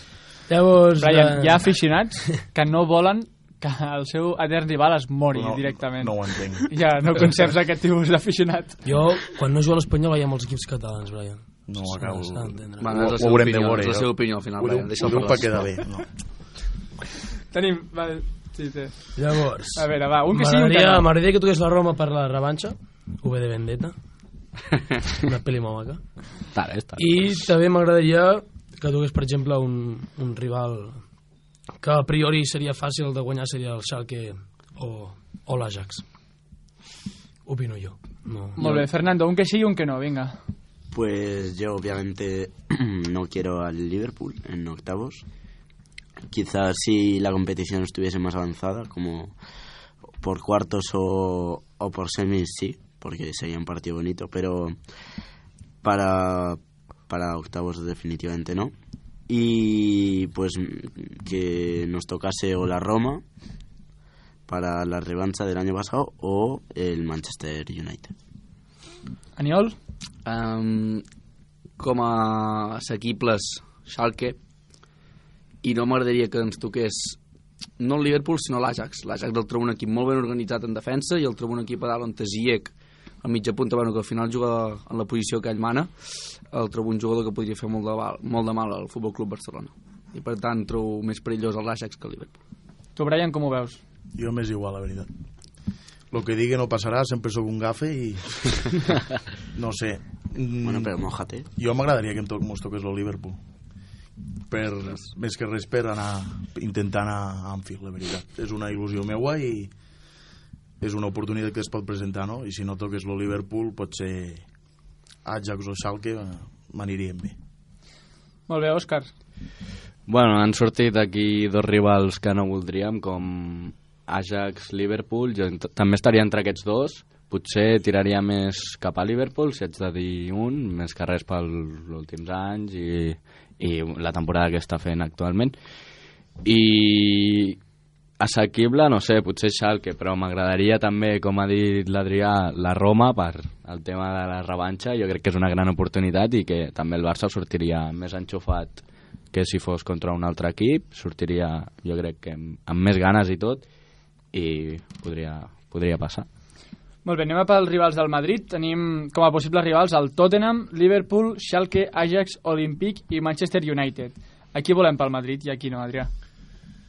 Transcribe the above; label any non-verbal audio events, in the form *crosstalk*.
Llavors... Brian, eh, hi ha aficionats que no volen que el seu etern rival es mori No, directament. No ho entenc. Ja, no conceps aquest tipus d'aficionat. Jo, quan no jugo a l'Espanyol, veia molts equips catalans, Brian. No ho acabo. s'ha d'entendre. Va, Ho- és la ho seva haurem de opinió, veure, és la jo. seva opinió al final, Ho diu, Brian, ho deixa'l diu parlar. per quedar bé. No. Tenim... Va, sí, sí. Llavors... A veure, va, un que sí i un que M'agradaria no. m'agradaria que toqués la Roma per la revanxa, V de Vendetta, una pel·li molt maca. Tal, eh, tal. I també m'agradaria que toqués, per exemple, un, un rival que a priori seria fàcil de guanyar, seria el Schalke o, o l'Ajax. Opino jo. No. Molt bé, Fernando, un que sí i un que no, vinga. Pues yo obviamente *clears throat* no quiero al Liverpool en octavos. Quizás si la competición estuviese más avanzada, como por cuartos o, o por semis, sí, porque sería un partido bonito, pero para, para octavos definitivamente no. Y pues mm, que nos tocase o la Roma para la revancha del año pasado o el Manchester United. Aniol? Um, com a assequibles, Schalke, i no m'agradaria que ens toqués no el Liverpool, sinó l'Ajax. L'Ajax el trobo un equip molt ben organitzat en defensa i el trobo un equip a dalt on té Ziyech, a mitja punta, bueno, que al final juga en la posició que ell mana, el trobo un jugador que podria fer molt de, val, molt de mal al Futbol Club Barcelona. I per tant trobo més perillós a l'Ajax que el Liverpool. Tu, Brian, com ho veus? Jo m'és igual, la veritat. *laughs* Lo que digui no passarà, sempre sóc un gafe i... No sé, Mm, Bueno, però mojate. Jo m'agradaria que em toc, mos toqués el Liverpool. Per, més que res per anar intentant a Anfield, la veritat. És una il·lusió meua i és una oportunitat que es pot presentar, no? I si no toques el Liverpool, potser Ajax o Schalke eh, m'anirien bé. Molt bé, Òscar. Bueno, han sortit aquí dos rivals que no voldríem, com Ajax, Liverpool. Jo ent- també estaria entre aquests dos. Potser tiraria més cap a Liverpool, si haig de dir un, més que res pels últims anys i, i la temporada que està fent actualment. I assequible, no sé, potser Schalke, però m'agradaria també, com ha dit l'Adrià, la Roma per el tema de la revanxa. Jo crec que és una gran oportunitat i que també el Barça sortiria més enxufat que si fos contra un altre equip. Sortiria, jo crec que amb, amb més ganes i tot i podria, podria passar. Molt bé, anem a pels rivals del Madrid. Tenim com a possibles rivals el Tottenham, Liverpool, Schalke, Ajax, Olympic i Manchester United. Aquí volem pel Madrid i aquí no, Adrià.